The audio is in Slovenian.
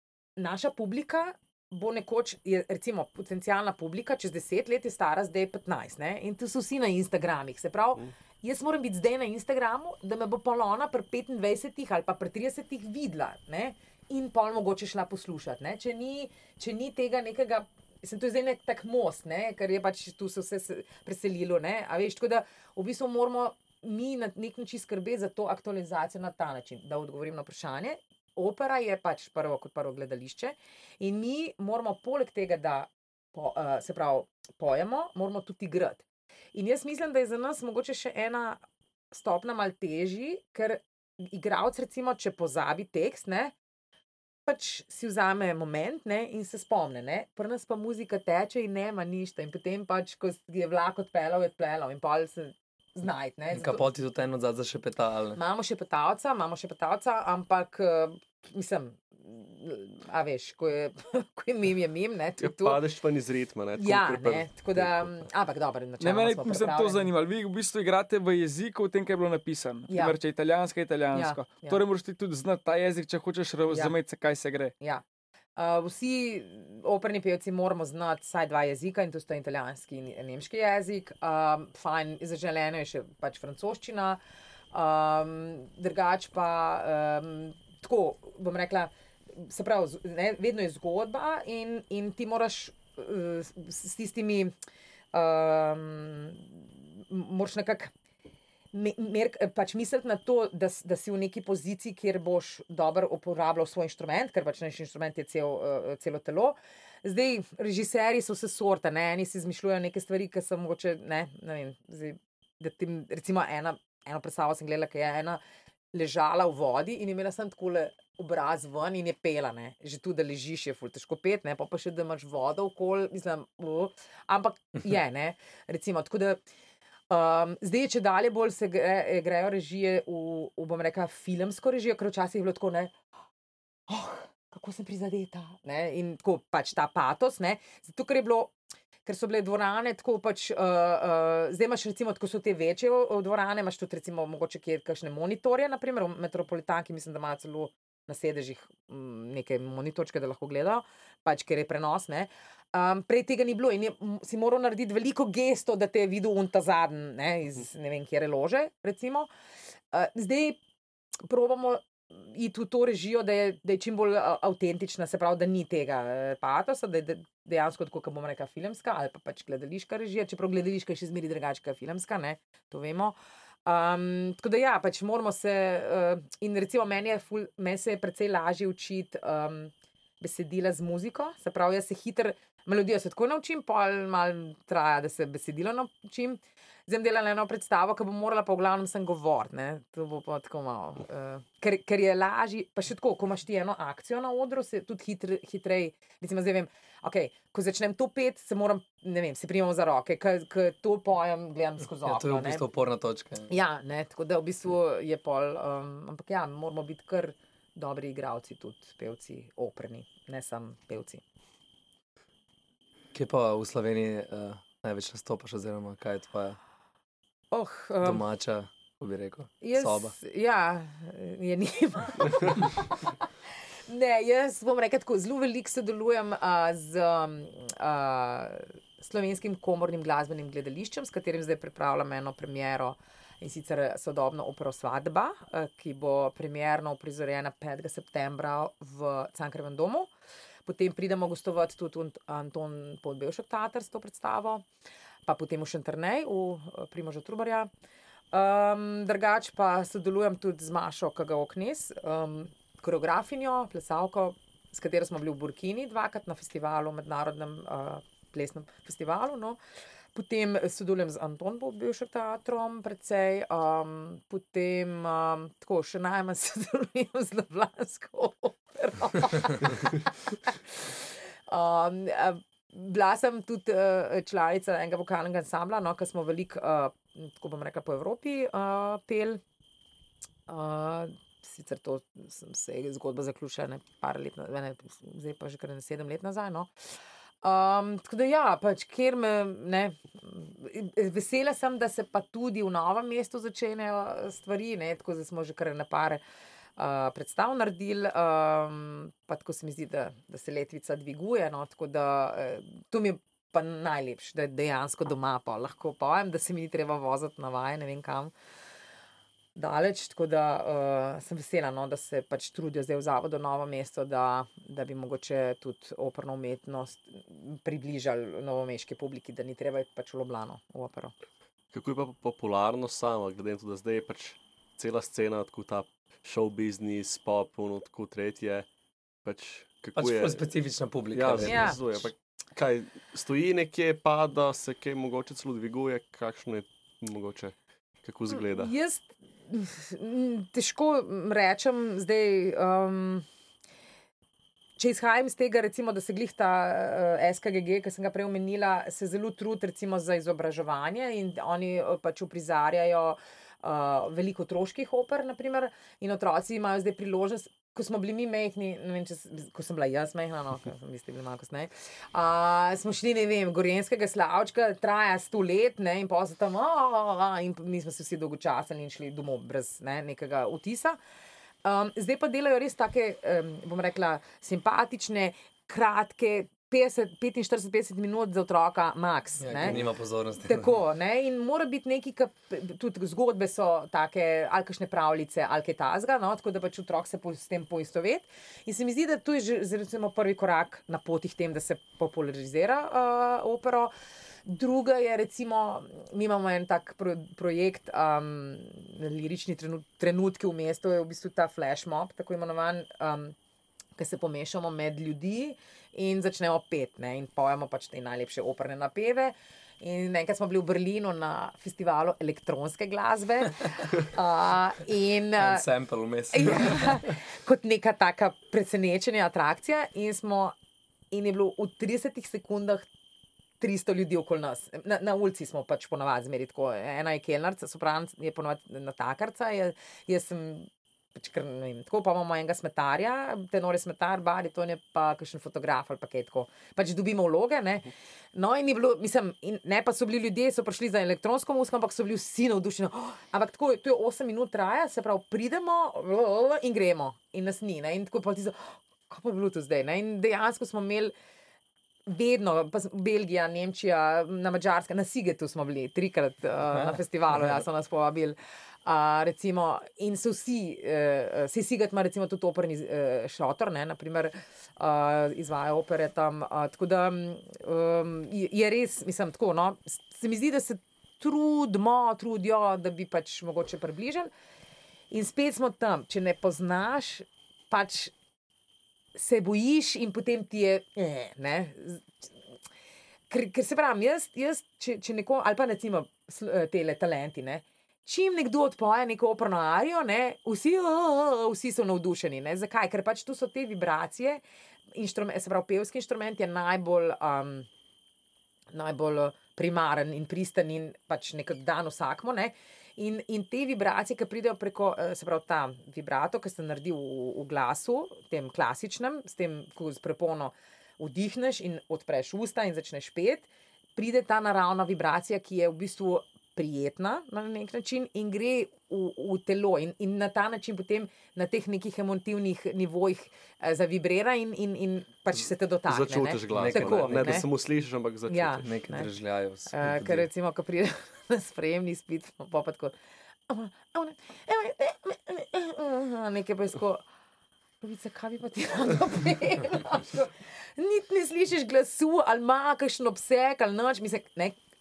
naša publika. Bo nekoč, je, recimo, potencijalna publika, čez deset let je stara, zdaj je 15, ne? in tu so vsi na Instagramih. Se pravi, jaz moram biti zdaj na Instagramu, da me bo polona pri 25 ali pa pri 30 videla ne? in pol mogoče šla poslušati. Ne? Če, ni, če ni tega nekega, sem to je zdaj nek tak most, ne? ker je pač tu se vse se preselilo. ne, a Veš, tako da v bistvu moramo mi na nek način skrbeti za to aktualizacijo na ta način, da odgovorim na vprašanje. Opera je pač prvo kot prvo gledališče in mi moramo poleg tega, da po, uh, se pravi pojemo, moramo tudi igrati. In jaz mislim, da je za nas mogoče še ena stopna mal težji, ker igralec, recimo, če pozabi tekst, ne, pač si vzame moment ne, in se spomne. Ne. Pri nas pa muzika teče in nema ništa. In potem pač, ko je vlak odpeljal, je odpeljal in pol se znajti. ne. Zato- Kapoti so ten odzad za še petal. Imamo še petavca, imamo še petavca, ampak eh, mislim, a veš, ko je, ko je mim, je mim, ne, Ja, tudi tu. padeš pa iz ritma. Ne, tako Ja, ne, tako da, ampak dobro, Ne, načeloma mene je to zanimalo. Vi v bistvu igrate v jeziku, v tem, kaj je bilo napisano. Ja. Ja. Če je italijansko, je italijansko. Ja, ja. Torej, moraš ti tudi znati ta jezik, če hočeš razumeti, ja. kaj se gre. Ja. Uh, vsi operni pevci moramo znati vsaj dva jezika, in to sta italijanski in nemški jezik. Um, fajn, zaželeno je še pač francoščina. Um, drugač pa um, tako, bom rekla, se pravi, z- ne, vedno je zgodba in, in ti moraš uh, s, s tistimi, um, moraš nekako. Me- mer- Pač misliti na to, da, da si v neki poziciji, kjer boš dobro uporabljal svoj inštrument, ker pač naš inštrument je cel, uh, celo telo. Zdaj, režiserji so vse sorte, ne? eni si izmišljujejo neke stvari, ki so mogoče, ne, ne vem, zdaj, da tim, recimo ena, eno predstavo sem gledala, ki je ena ležala v vodi in imela sem tako obraz ven in je pela, ne. že tu, da ležiš, je ful težko pet, ne, pa, pa še da imaš vodo okoli, mislim, uh, ampak je, ne, recimo, tako da. Um, zdaj, če dalje bolj se gre, grejo režije v, v, bom rekla, filmsko režijo, ker včasih je bilo tako, ne, oh, kako sem prizadeta. Ne? In tako pač ta patos, ne? zato ker je bilo. ker so bile dvorane tako pač, uh, uh, zdaj imaš recimo, tako so te večje uh, dvorane, imaš tudi recimo mogoče kje kakšne monitorje, naprimer metropolitanki, mislim, da imajo celo na sedežih mm, neke monitorčke, da lahko gledajo, pač ker je prenos. Ne. Um, prej tega ni bilo in je, si moral narediti veliko gesto, da te je videl unta zadnji, ne, iz ne vem, kje je lože. Recimo. Uh, zdaj probamo iti v to režijo, da je, da je čim bolj avtentična, se pravi, da ni tega eh, patosa, da je de- dejansko tako, kot bomo rekli, filmska ali pa pač gledališka režija, čeprav gledališka je še zmeraj drugačna kot filmska, ne, to vemo. Um, tako da ja, pač moramo se, uh, in recimo meni, je ful, meni se je precej lažje učiti um, besedila z muziko, se pravi, jaz se hitro, melodijo se tako naučim, pol malo traja, da se besedilo naučim. Zdaj bom delala eno predstavo, ki bom morala pa v glavnem sem govoriti. ne. To bo pa tako malo. Uh, ker, ker je lažje, pa še tako, ko imaš ti eno akcijo na odru, se tudi hitr, hitreje. Recimo, zdaj vem, okay, ko začnem to pet, se moram, ne vem, se primem za roke, ker to pojem, gledam skozi Ja, to je v ne. bistvu oporna točka. Ja, ne, tako da v bistvu je pol. Um, ampak ja, moramo biti kar dobri igravci, tudi pevci, operni, ne samo pevci. Kje pa v Sloveniji uh, največ nastopaš, oziroma kaj je tvoja Oh, um, domača, kako bi rekel, jaz, soba? Ja, je nima. ne, jaz bom rekel tako, zelo veliko sodelujem uh, z um, uh, slovenskim komornim glasbenim gledališčem, s katerim zdaj pripravljam eno premiero. In sicer sodobno opero Svadba, eh, ki bo premjerno uprizorjena 5. septembra v Cankrevem domu. Potem pridemo gostovati tudi Ant- Anton Podbevšek Tatar s to predstavo, pa potem v Šentrnej, v eh, Primožu Trubarja. Um, drugač pa sodelujem tudi z Mašo Kagaoknes, um, koreografinjo, plesalko, s katero smo bili v Burkini dvakrat na festivalu, mednarodnem uh, plesnem festivalu. No. Potem sodelujem z Anton Bobivšem teatrom, precej, um, potem um, tako še najmanj sodelujem z Ljubljansko opero. um, bila sem tudi uh, članica enega vokalnega ansambla, no, ker smo veliko, uh, tako bom rekla, po Evropi uh, pel. Uh, sicer to se je zgodba zaključila ne par let, ne, zdaj pa že kar ne sedem let nazaj. No. Um, tako da, ja, pač, ker me ne, vesela sem, da se pa tudi v novem mestu začenjajo stvari, ne, tako da smo že kar na pare uh, predstav naredili, um, pa tako se mi zdi, da, da se letvica dviguje. No, da eh, to mi je pa najlepše, da dejansko doma pa lahko pojem, da se mi ni treba voziti na vaje, ne vem kam. Daleč, tako da uh, sem vesela, no, da se pač trudijo zdaj v Zavodu Novo mesto, da, da bi mogoče tudi operno umetnost približali novomeški publiki, da ni treba iti pač v Ljubljano v opero. Kako je pa popularnost sama, glede na to, da zdaj je pač cela scena, tako ta show business, pop, ono tako tretje. Pač, kako Pač je? specifična publika. Ja, verjetno. Ja. zazuje. Pa Kaj stoji nekje, pada se kaj mogoče celo dviguje, kakšno je mogoče, kako zgleda. Jaz mm, težko rečem zdaj. Um, Če izhajam iz tega, recimo, da se glih ta uh, SKGG, ki sem ga prej omenila, se zelo trudi recimo, za izobraževanje in oni uh, pač uprizarjajo uh, veliko otroških oper, naprimer, in otroci imajo zdaj priložnost. Ko smo bili mi ne vem, če, ko sem bila jaz mehna, no, vi bila malo kasneje, uh, smo šli, ne vem, Gorenskega slavčka, traja sto let, ne, in se tam, "A, a, a," in mi smo se vsi dolgočasili in šli domov brez ne, nekega vtisa. Um, zdaj pa delajo res take, um, bom rekla, simpatične, kratke, 50, 45-50 minut za otroka, max. Ja, ne. ker nima pozornosti. Tako, ne? in mora biti neki, ki tudi zgodbe so take, ali kakšne pravljice, ali kaj tasga, no? tako da pač otrok se po, s tem poistoveti. In se mi zdi, da to je že recimo, prvi korak na poti k tem, da se popularizira uh, opero. Druga je, recimo, mi imamo en tak pro, projekt, um, lirični trenut, trenutki v mestu, je v bistvu ta flash mob, tako imenovan. Um, ki se pomešamo med ljudi in začnemo pet, ne, in pojemo pač te najlepše operne napeve. In enkrat smo bili v Berlinu na festivalu elektronske glasbe. Uh, in, uh, sample vmes. ja, kot neka taka presenečenja, atrakcija. In, smo, in je bilo v 30 sekundah 300 ljudi okoli nas. Na, na ulici smo pač ponovadi zmeri tako. Ena je kelnarca, sopran je ponovadi natakarca, jaz, jaz sem Pač, ker, ne vem, tako pa imamo enega smetarja, tenore smetar, bariton je pa kakšen fotograf ali pa kaj tako. Pač dobimo vloge. Ne? No, in, je bilo, mislim, in ne pa so bili ljudje, so prišli za elektronsko muziko, ampak so bili vsi navdušeni. Oh, ampak tako to je 8 minut traja, se pravi, pridemo in gremo, in nas ni. Ne? In tako je pa ti za, kaj pa je bilo to zdaj. Ne? In dejansko smo imeli. Vedno, pa Belgija, Nemčija, na Mačarskem, na Sigetu smo bili trikrat uh, na festivalu, ja, so nas povabili. Uh, recimo, in so vsi, uh, vsi Siget ima recimo tudi operni uh, šotor, ne, naprimer, uh, izvaja opere tam. Uh, tako da um, je, je res, mislim, tako. No, se mi zdi, da se trudimo, trudijo, da bi pač mogoče približali. In spet smo tam, če ne poznaš, pač se bojiš, in potem ti je. Eh, ne, ker, ker se pravi, jaz, jaz če, če neko, ali pa recimo eh, tele talenti. Ne, Čim nekdo odpoje neko operno arijo, ne, vsi, "O, o, o", vsi so navdušeni. Ne. Zakaj? Ker pač tu so te vibracije, se pravi, pevski inštrument je najbolj, um, najbolj eh, primaren in pristen in pač nekako dan vsakmo. Ne. In, in te vibracije, ki pridejo preko, eh, se pravi, ta vibrato, ki se naredi v, v glasu, tem klasičnem, s tem, ko z prepono vdihneš in odpreš usta in začneš pet, pride ta naravna vibracija, ki je v bistvu prijetna na nek način in gre v, v telo, in, in na ta način potem na teh nekih emotivnih nivojih eh, zavibrira in, in, in pač se te dotakne. ne. Začutiš glas. Tako, ne, ne, da ne. samo slišiš, ampak začutiš. Ja. Nekaj Ne. držljajo. Uh, ker recimo, ko pride na sprejemni spit, pa pa tako. Nekaj pa je tako. Lovica, kaj bi pa ti rada povedala? Niti ne slišiš glasu, ali ima kakšen obseg, ali noč. Mislim, ne,